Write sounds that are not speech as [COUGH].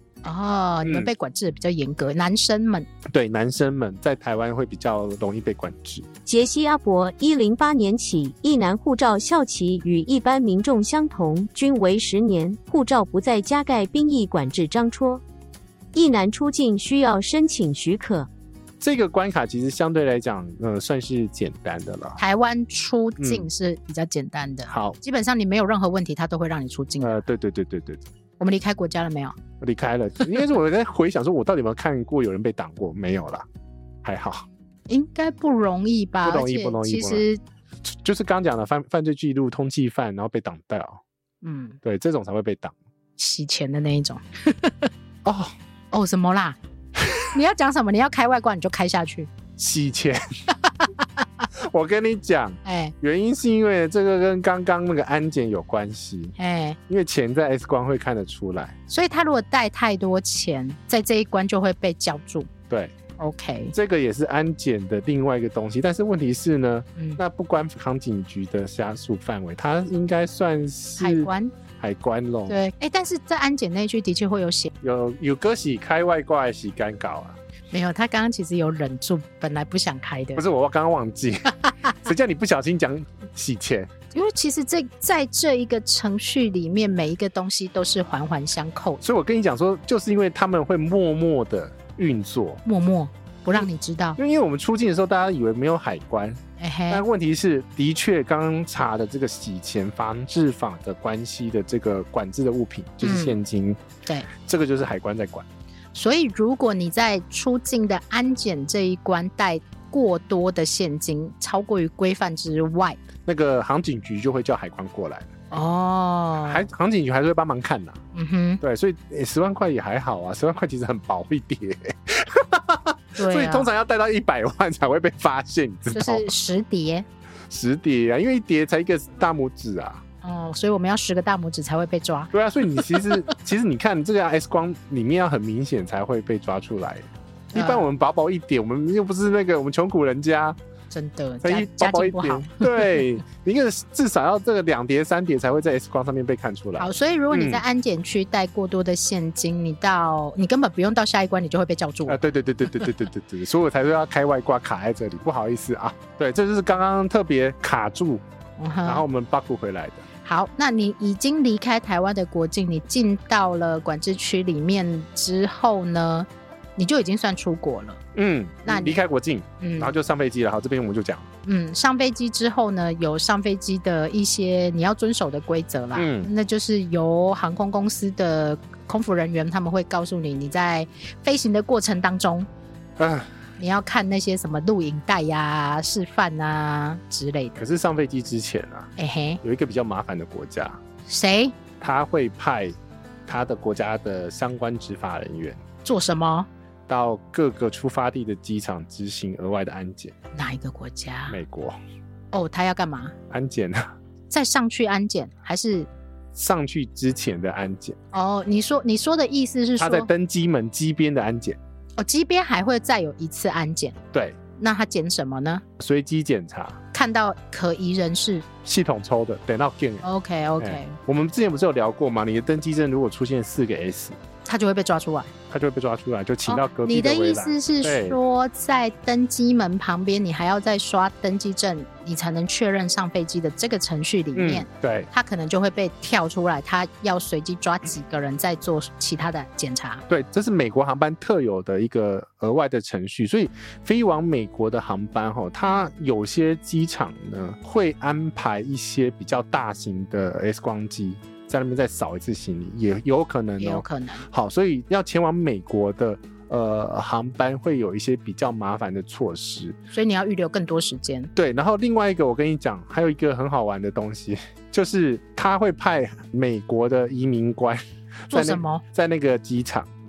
哦，你们嗯被管制的比较严格，男生们。对，男生们在台湾会比较容易被管制。杰西·阿伯，一零八年起，一男护照效期与一般民众相同，均为十年。护照不再加盖兵役管制章戳。一男出境需要申请许可。这个关卡其实相对来讲，呃，算是简单的了。台湾出境是比较简单的，嗯好，基本上你没有任何问题，他都会让你出境。呃，对对对对对，对我们离开国家了没有？我离开了。应该是我在回想，说我到底有没有看过有人被挡过？没有啦，还好。应该不容易吧？不容易而且不容易其不容实，就就是刚讲的犯犯罪记录、通缉犯，然后被挡到，嗯，对，这种才会被挡。洗钱的那一种。哦，哦，什么 [LAUGHS] 啦？你要讲什么？你要开外挂你就开下去。洗钱。 [LAUGHS] 我跟你讲，哎原因是因为这个跟刚刚那个安检有关系，哎，因为钱在 X 光会看得出来。所以他如果带太多钱，在这一关就会被叫住。对， OK，这个也是安检的另外一个东西。但是问题是呢，嗯，那不关航警局的辖属范围，它应该算是海关海关咯。对，哎，但是在安检那一区的确会有写，有有歌喜开外挂的洗干搞啊，没有，他刚刚其实有忍住，本来不想开的不。是我刚刚 [LAUGHS] 忘记，谁叫你不小心讲洗钱？因为其实这在这一个程序里面，每一个东西都是环环相扣，所以我跟你讲说，就是因为他们会默默的运作，默默不让你知道。因为因为我们出境的时候，大家以为没有海关，哎嘿但，问题是，的确刚刚查的这个洗钱防治法的关系的这个管制的物品就是现金，嗯对。这个就是海关在管。所以如果你在出境的安检这一关带过多的现金，超过于规范之外，那个航警局就会叫海关过来，啊哦，还航警局还是会帮忙看呐、嗯哼，对，所以十万块也还好啊，十万块其实很薄一叠，所对、以啊，通常要带到一百万才会被发现，你知就道吗是？十叠十叠啊，因为一叠才一个大拇指啊，哦，所以我们要十个大拇指才会被抓。对啊，所以你其实 [LAUGHS] 其实你看这个 X 光里面要很明显才会被抓出来。一般我们薄薄一点，我们又不是那个我们穷苦人家，嗯真的才一家家薄薄一境不好点。，对，一个至少要这个两叠三叠才会在 X 光上面被看出来好，。所以如果你嗯在安检区带过多的现金，你到你根本不用到下一关，你就会被叫住。啊，对对对对对对对对对，所以我才说要开外挂卡在这里，不好意思啊。对，这就是刚刚特别卡住，嗯哼然后我们 bug 回来的。好，那你已经离开台湾的国境，你进到了管制区里面之后呢，你就已经算出国了。嗯，那你离开国境，嗯然后就上飞机了。好，这边我们就讲，嗯，上飞机之后呢，有上飞机的一些你要遵守的规则啦。嗯那就是由航空公司的空服人员他们会告诉你，你在飞行的过程当中，啊，你要看那些什么录影带呀、示范啊之类的。可是上飞机之前啊，哎、嘿，有一个比较麻烦的国家，谁他会派他的国家的相关执法人员做什么？到各个出发地的机场执行额外的安检。哪一个国家？美国哦，他要干嘛？安检 [LAUGHS] 啊，再上去安检还是？上去之前的安检，哦，你说你说的意思是他在说，登机门机边的安检，哦，机边还会再有一次安检，对，那他检什么呢？随机检查，看到可疑人士系统抽的，等到 g a ，OK OK，、哎我们之前不是有聊过吗？你的登机证如果出现四个 S，他就会被抓出来。他就会被抓出来，就请到隔哦你壁的围意思栏。是对说，在登机门旁边，你还要再刷登机证，你才能确认上飞机的这个程序里面嗯，，对他可能就会被跳出来，他要随机抓几个人再做其他的检查。对，这是美国航班特有的一个额外的程序，所以飞往美国的航班哈，它有些机场呢会安排一些比较大型的 X 光机在那边再扫一次行李，也有可能也有哦。可能，好，所以要前往美国的呃航班会有一些比较麻烦的措施。所以你要预留更多时间。对，然后另外一个我跟你讲，还有一个很好玩的东西，就是他会派美国的移民官 [LAUGHS] 做在那什么？在那个机场，